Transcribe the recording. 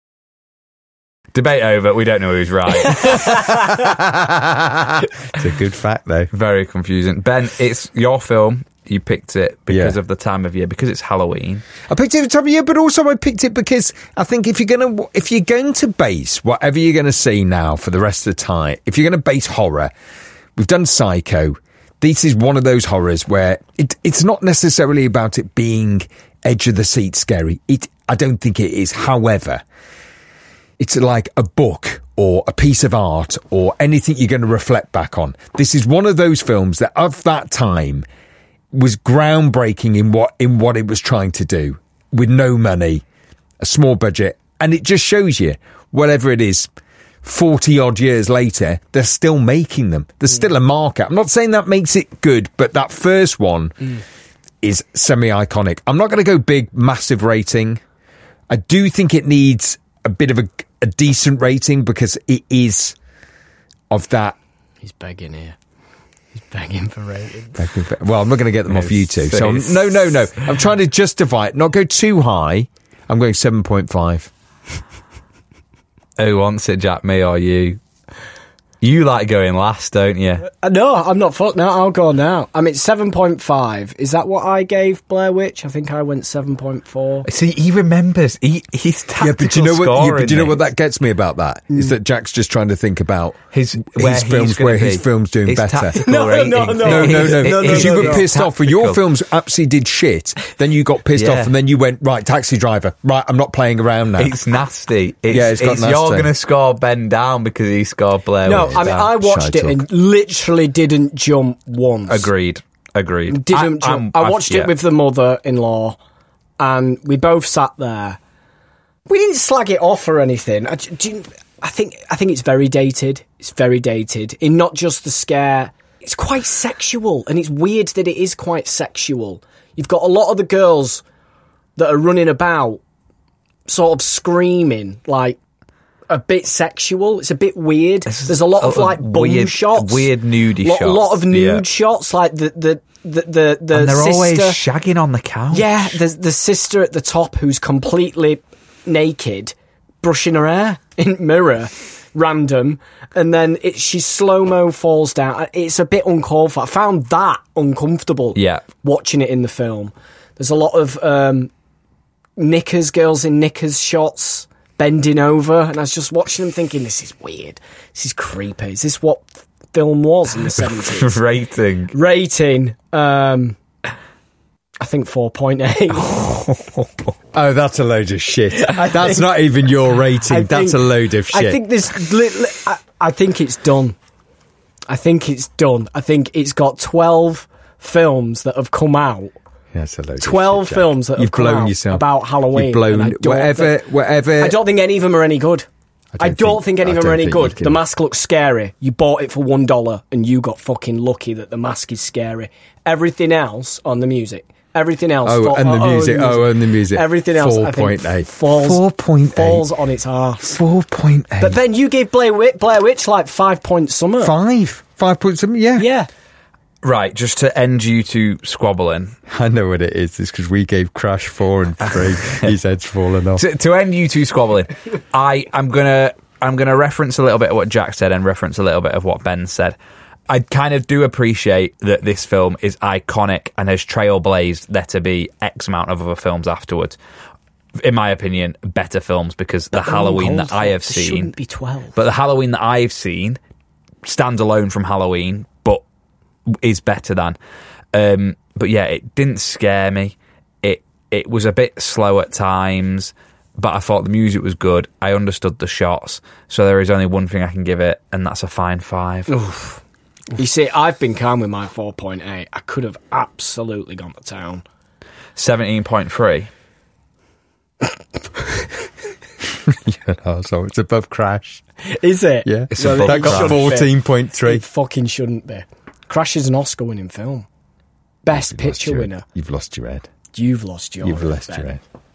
Debate over. We don't know who's right. it's a good fact, though. very confusing. Ben, it's your film. You picked it because Yeah. of the time of year, because it's Halloween. I picked it at the top of the year, but also I picked it because I think if you're gonna if you're going to base whatever you're going to see now for the rest of the time, if you're going to base horror, we've done Psycho. This is one of those horrors where it, it's not necessarily about it being edge of the seat scary. It I don't think it is. However, it's like a book or a piece of art or anything you're going to reflect back on. This is one of those films that of that time was groundbreaking in what in what it was trying to do with no money, a small budget, and it just shows you whatever it is. 40 odd years later, they're still making them. There's still a market. I'm not saying that makes it good, but that first one is semi iconic. I'm not going to go big, massive rating. I do think it needs a bit of a, a decent rating because it is of that. He's begging here. He's begging for ratings. Well, I'm not going to get them off YouTube. So I'm- It's- no, no, no. I'm trying to justify it. Not go too high. I'm going seven point five. Who wants it, Jack? Me or you? You like going last, don't you? Uh, no, I'm not fucked now. I'll go now. I mean, 7.5. Is that what I gave Blair Witch? I think I went 7.4. See, he remembers. He he's tactical Yeah, but you know what? scoring yeah, but you know what these. that gets me about that is that Jack's just trying to think about his where he's films gonna where his be. films doing His better. tactical No, no, ratings. no, No, no, It- no. it- it Because is you were not pissed off for your tactical. films absolutely did shit. Then you got pissed Yeah. off and then you went, right, taxi driver. Right, I'm not playing around now. It's nasty. It's, Yeah, it's got You're nasty. going to score Ben down because he scored Blair. No, Witch I mean, down. I watched shy it and literally didn't jump once. Agreed. Agreed. Didn't I, I, I'm- I I've- watched yeah. it with the mother in law, and we both sat there. We didn't slag it off or anything. I, j- do you- I think I think it's very dated. It's very dated in not just the scare. It's quite sexual, and it's weird that it is quite sexual. You've got a lot of the girls that are running about, sort of screaming like a bit sexual. It's a bit weird. There's a lot a- of a like bum weird- shots, weird nudie lot, lot shots, of nude yeah. shots, like the the the the, the and they're sister. always shagging on the couch. yeah, the the sister at the top who's completely naked, brushing her hair in mirror, random, and then it, she slow mo falls down. Uh, It's a bit uncalled for. I found that uncomfortable. Yeah. watching it in the film, there's a lot of um, knickers, girls in knickers shots bending over, and I was just watching them thinking, this is weird. This is creepy. Is this what f- film was in the 70s? rating. rating um i think 4.8 Oh, that's a load of shit. that's not even your rating. I that's a think- load of shit. i think this li- li- I, I think it's done i think it's done i think it's got 12 films that have come out that's a load 12 of shit, Jack. films that have You've come blown out yourself. about Halloween, You've blown and I don't whatever, think- whatever. i don't think any of them are any good I don't don't think- think, any I of them are don't any think good. you can- The mask looks scary. You bought it for one dollar, and you got fucking lucky that the mask is scary. Everything else on the music, everything else. Oh, and the music. Oh, and the music. Everything else. I think, 4.8. Falls. 4.8. Falls on its arse. four point eight. But then you gave Blair Witch, Blair Witch like five point summer. five, five point seven. Yeah, Yeah. Right, just to end you two squabbling. I know what it is. It's because we gave Crash four and three. His head's fallen off. To, to end you two squabbling, I am gonna I'm gonna reference a little bit of what Jack said and reference a little bit of what Ben said. I kind of do appreciate that this film is iconic and has trailblazed there to be X amount of other films afterwards. In my opinion, better films because the Halloween that I have Oh There seen shouldn't be twelve. But the Halloween that I've seen stands alone from Halloween, but is better than. Um, but yeah, it didn't scare me. It it was a bit slow at times, but I thought the music was good. I understood the shots, so there is only one thing I can give it, and that's a fine five. you see, I've been calm with my four point eight. I could have absolutely gone to town. Seventeen point three. Oh, so it's above Crash. Is it? Yeah, It's above that got Crash. fourteen point three. It fucking shouldn't be. Crash is an Oscar winning film. Best picture winner. You've lost your head. You've lost your You've lost bet. your head.